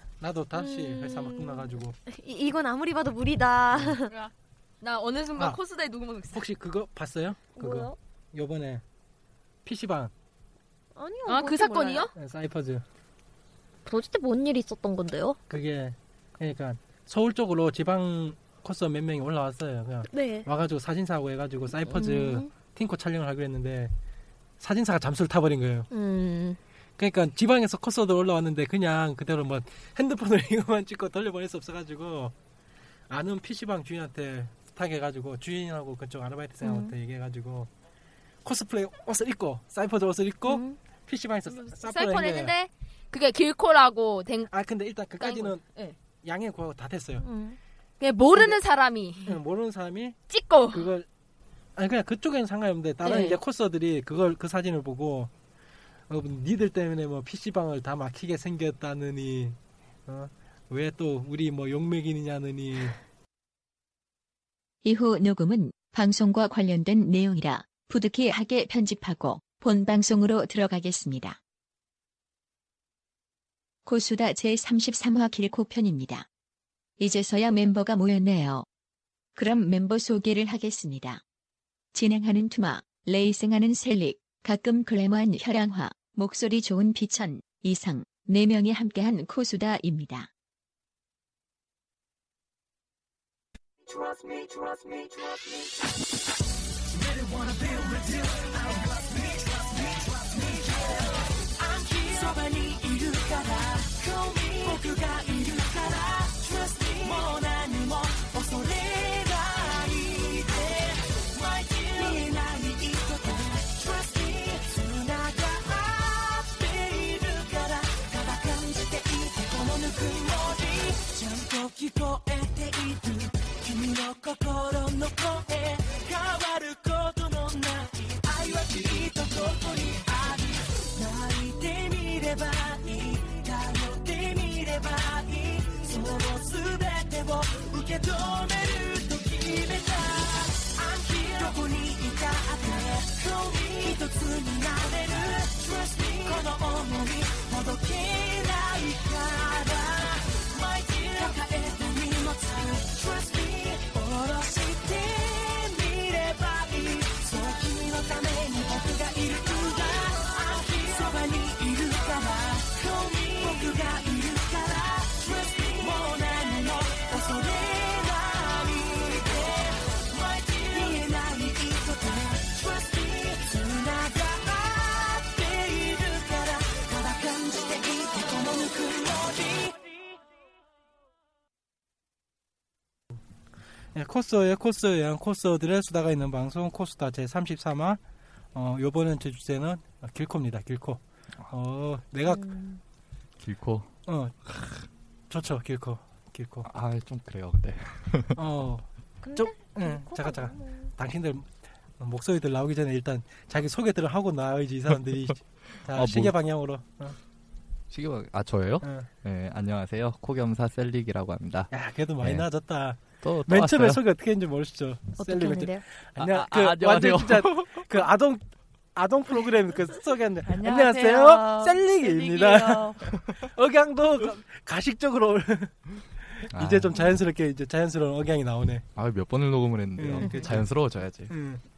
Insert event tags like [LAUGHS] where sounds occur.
나도 다시 음. 회사 막 끝나가지고 이, 이건 아무리 봐도 무리다. [LAUGHS] 나 어느 순간 아. 코스다에 누구 먹있어 혹시 그거 봤어요? 그거 뭐요? 요번에 PC방 네, 아니요. 아 그 뭔지 몰라요. 사건이요? 사이퍼즈 도대체 뭔 일이 있었던 건데요? 그게 그러니까 서울 쪽으로 지방 코스 몇 명이 올라왔어요. 그냥 네. 와가지고 사진사하고 해가지고 사이퍼즈 음. 팅코 촬영을 하기로 했는데 사진사가 잠수를 타버린 거예요. 음. 그러니까 지방에서 코스도 올라왔는데 그냥 그대로 뭐 핸드폰으로 [LAUGHS] 이거만 찍고 돌려보낼 수 없어가지고 아는 PC방 주인한테 부탁해가지고 주인하고 그쪽 아르바이트생한테 얘기해가지고 코스프레 옷을 입고 사이퍼즈 옷을 입고 음. PC방에서 셀폰 사이퍼를 했는데 했는데 그게 길코라고 된 아 근데 일단 그까지는 예. 양해 구하고 다 됐어요. 음. 그냥 네, 모르는 사람이 그냥 모르는 사람이 찍고 그걸 아니 그냥 그쪽에는 상관없는데 다른 네. 이제 코스들이 그걸 그 사진을 보고 어, 니들 때문에 뭐 PC방을 다 막히게 생겼다느니 어? 왜 또 우리 뭐 용맥이냐느니 이후 녹음은 방송과 관련된 내용이라 부득이하게 편집하고 본 방송으로 들어가겠습니다. 고수다 제33화 길코 편입니다. 이제서야 멤버가 모였네요. 그럼 멤버 소개를 하겠습니다. 진행하는 투마, 레이싱하는 셀릭, 가끔 글래머한 혈양화, 목소리 좋은 비천, 이상, 4명이 함께한 코수다입니다. 예, 코스의 코스에 의한 코스들의 수다가 있는 방송 코스다 제33화 어, 요번엔 제 주제는 길코입니다 길코 어, 내가 음. 길코. 어, 좋죠 길코 길코 아, 좀 그래요, 근데. 어, 근데 좀, 응, 잠깐 잠깐 당신들 목소리들 나오기 전에 일단 자기 소개들을 하고 나와야지 이 사람들이 [LAUGHS] 자 아, 뭐. 시계 방향으로 어, 시계방, 아, 저예요? 어. 네, 안녕하세요. 코겸사 셀릭이라고 합니다. 야 그래도 많이 네. 나아졌다 또, 또 맨 처음에 왔어요? 소개 어떻게 했는지 모르시죠 어떻게 했는데요? 안녕 아, 아, 그 안녕하세요. [LAUGHS] 완전 진짜 그 아동 아동 프로그램 그 소개하는데 안녕하세요 셀릭입니다 [LAUGHS] 억양도 가- 가식적으로 올- 아, 이제 좀 자연스럽게 이제 자연스러운 억양이 나오네 아, 몇 번을 녹음을 했는데요. 음, 그죠. 자연스러워져야지. 응.